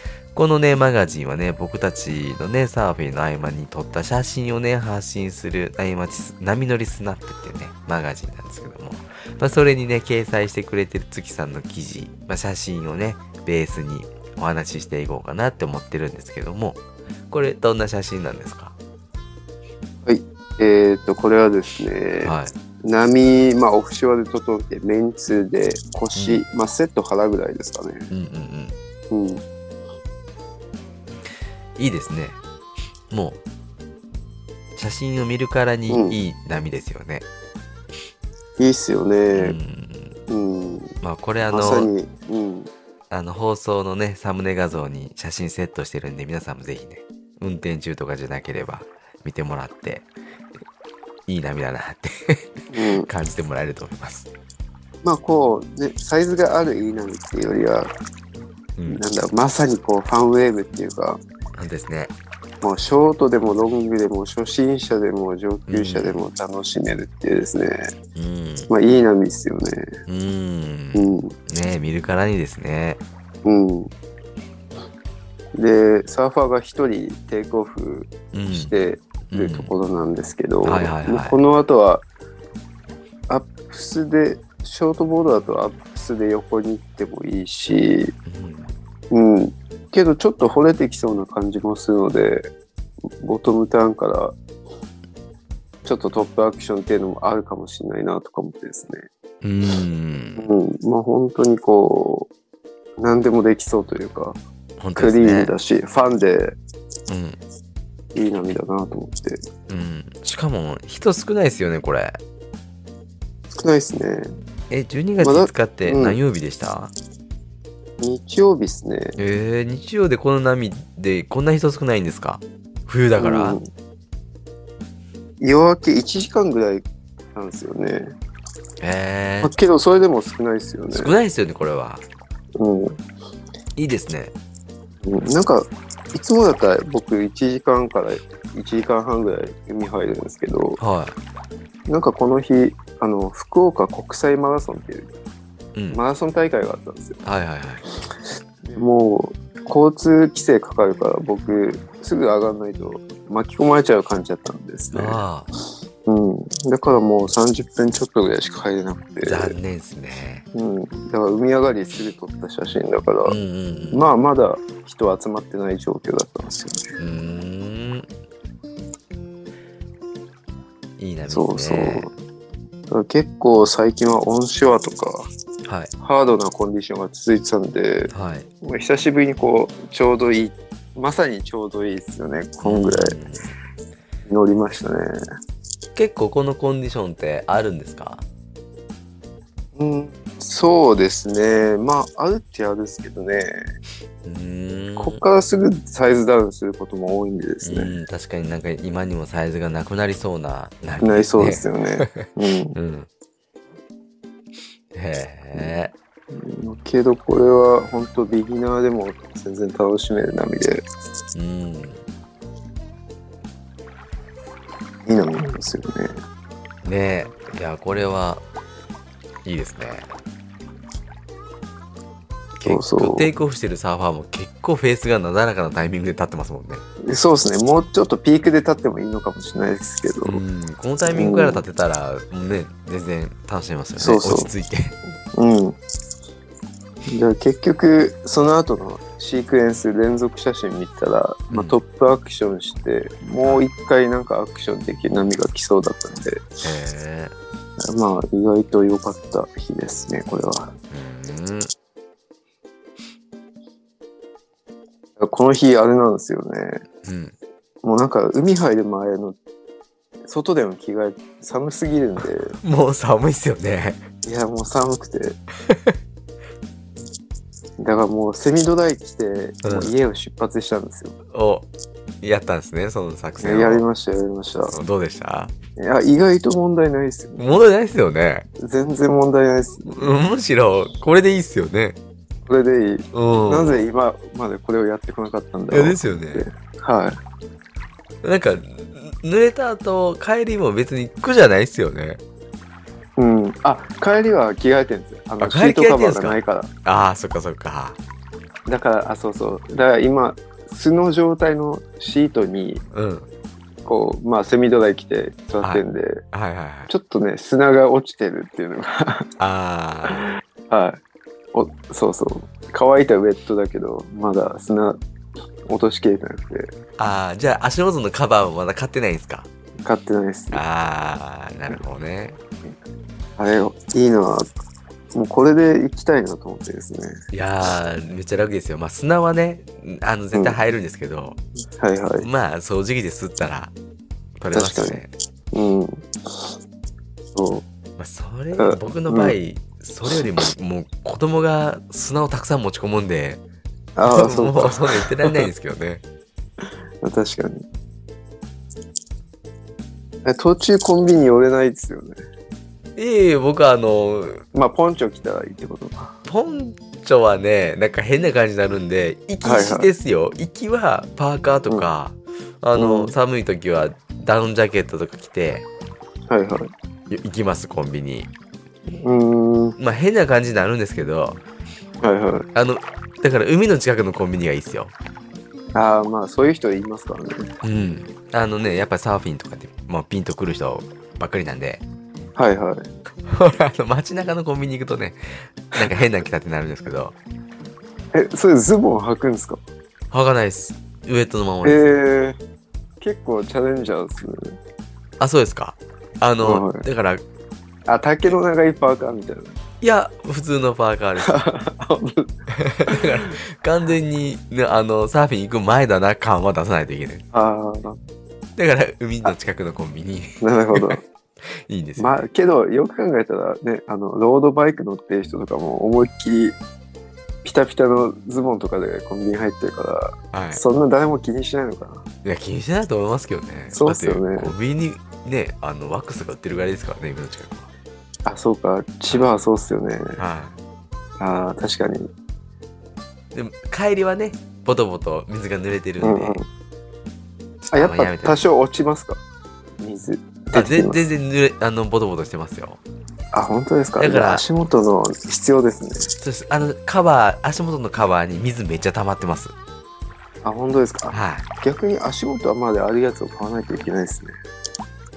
このね、マガジンはね、僕たちのね、サーフィンの合間に撮った写真をね、発信する、合間ち波乗りスナップっていうね、マガジンなんですけども、まあ、それにね、掲載してくれてる月さんの記事、まあ、写真をね、ベースにお話ししていこうかなって思ってるんですけども、これどんな写真なんですかえっ、と、これはですね、はい。波、まあ、オフショアで整って、メンツで腰、まあ、セット腹ぐらいですかね。うんうんうん。うん。いいですね。もう、写真を見るからうんにいい波ですよね。いいっすようん。ね。うん。まあ、これあまさの、に、うん。あの放送のね、サムネ画像に写真セットしてるんで、皆さんもぜひね、運転中とかじゃなければ見てもらって、いい波だなってうん、感じてもらえると思います。まあこうねサイズがあるいい波っていうよりは、うん。なんだろうまさにこうファンウェーブっていうかそうですね。もうショートでもロングでも初心者でも上級者でも楽しめるっていうですね、うん。まあいい波ですよねうん。うねんえ見るからにですね。うんでサーファーが一人テイクオフうん。してうるんところなんですけど、うんはいはいはいもうこの後はアップスでショートボードだとアップスで横に行ってもいいし、うんうん、けどちょっと惚れてきそうな感じもするのでボトムターンからちょっとトップアクションっていうのもあるかもしれないなとか思ってですね、うん。うん、まあ本当にこう何でもできそうというか、本当クですリーンね。だしファンでうん。いい波だなと思ってうん、しかも人少ないですよねこれ少ないですねえ12月まだ5日ってうん何曜日でした、日曜日ですねえー、日曜でこの波でこんな人少ないんですか冬だから、うん夜明け1時間ぐらいなんですよね、えまあー、けどそれでも少ないですよね少ないですよねこれはうんいいですねうんなんかいつもだったら僕1時間から1時間半ぐらい海入るんですけどはなんかこの日あの福岡国際マラソンっていうい、うん、はいマラソン大会があったんですよはいはいでもう交通規制かかるから僕すぐ上がんないと巻き込まれちゃう感じだったんですね、ああうん、だからもう30分ちょっとぐらいしか入れなくて、残念ですねうん、だから海上がりすぐ撮った写真だから、うんうんうんまあまだ人集まってない状況だったんですよねうーんいい波ですねそうそう。だから結構最近はオンショアとかはいハードなコンディションが続いてたんで、はいまあ久しぶりにこうちょうどいい、まさにちょうどいいですよね。こんぐらいうん乗りましたね。結構このコンディションってあるんですかうん、そうですね。まああるってあるですけどね、うーんこっからすぐサイズダウンすることも多いんでですね。うん、確かになんか今にもサイズがなくなりそうな波なりそうで、すよね。うんうん、へえうん。けどこれは本当ビギナーでも全然楽しめる波で、うんいい波なんですよね。ねえいやこれはいいですね結そう構そうテイクオフしてるサーファーも結構フェースがなだらかなタイミングで立ってますもんね、そうですね、もうちょっとピークで立ってもいいのかもしれないですけど、うん、このタイミングから立てたら、もうね全然楽しめますよねそうそう落ち着いてうん。じゃあ結局、その後のシークエンス連続写真見たら、うまあ、んトップアクションして、もう一回なんかアクションできる波が来そうだったんで、へえまあ意外と良かった日ですね、これは。うんこの日、あれなんですよね。うんもうなんか海入る前の外での着替え寒すぎるん で、もう寒いっすよねいや、もう寒くて。だからもうセミドライ来て、んもう家を出発したんですよ。をやったんですねその作戦をやりました、やりました。どうでしたいや、意外と問題ないですよ。問題ないですよね全然問題ないです。うんむしろこれでいいっすよねこれでいい。うんなぜ今までこれをやってこなかったんだいやろうで。すよねはなんか、濡れた後、帰りも別に苦じゃないっすよね。うん。あ、帰りは着替えてるんですよ。ああの、帰シりートカバ着替ーえてんすかがないから。ああ、そっかそっか。だから、あ、そうそう。だから今、素の状態のシートに、うん。はいこう、まあ、セミドライ着て座ってんで、はいはい。ちょっとね、砂が落ちてるっていうのが、 あはい。おそうそう。乾いたウェットだけど、まだ砂落としきれてなくて、あ、ああ、じゃあ足元のカバーもまだ買ってないんすか買ってないです。あああ、なるほどね。れ、いいなもうこれで行きたいなと思ってですね。いやー、めっちゃ楽ですよ。まあ砂はね、あの、絶対入るんですけど、はいはい。まあ掃除機で吸ったら取れますね。うん。そう。まあ、それ、うん僕の場合、それよ りも、もう子供が砂をたくさん持ち込むんで、ああ、そうもうか。そんな言ってられないんですけど ね。確かに。え途中コンビニ寄れないですよね。いえいえ、僕はあの、まあ、ポンチョ着たらいいってこと。ポンチョはね、なんか変な感じになるんで、行きはいはしいですよ。行きはパーカーとか、あの、うん寒い時はダウンジャケットとか着て、はいはい。よ行きます、コンビニ。うーん。はまあ変な感じになるんですけど、いはあの、だから海の近くのコンビニがいいですよ。い。ああ、まあ、そういう人いますからね。うん。あのね、やっぱりサーフィンとかって、もうピンとくる人ばっかりなんで、はいはい。ほら、あの街中のコンビニ行くとね、なんか変な着たってなるんですけど、え、それズボン履くんですかはがないです。ウエットのままえです。え結構チャレンジャーですね。あ、そうですか。あの、はいだから、いあ、竹の長いパーカーみたい な。や、普通のパーカー です。完全に、ね、あの、サーフィン行く前だな感は出さないといけない。あだから、海の近くのコンビニ、あ、なるほど。いいんですよ。まあ、けど、よく考えたらね、あの、ロードバイク乗ってる人とかも思いっきり、ピタピタのズボンとかでコンビニ入ってるかはら、そんな誰も気にしないのかな。い。いや、気にしないと思いますけどね。そうっすよだねってコンビニにね、あの、ワックスが売ってるぐらいですからね、海の近くは。あ、そうか。千葉はそうっすよね。はああ、確かに。い。でも、帰りはね、ボトボト水が濡れてるんうで、んうん。あ、やっぱ多少落ちますか水。あ出てき全ます全然濡れあのボトボトしてますよあ、本当ですか。だから足元の必要ですね。そうですあのカバー足元のカバーに水めっちゃ溜まってますあ、本当ですか。はい逆に足元まであるやつを買わないといけないですね。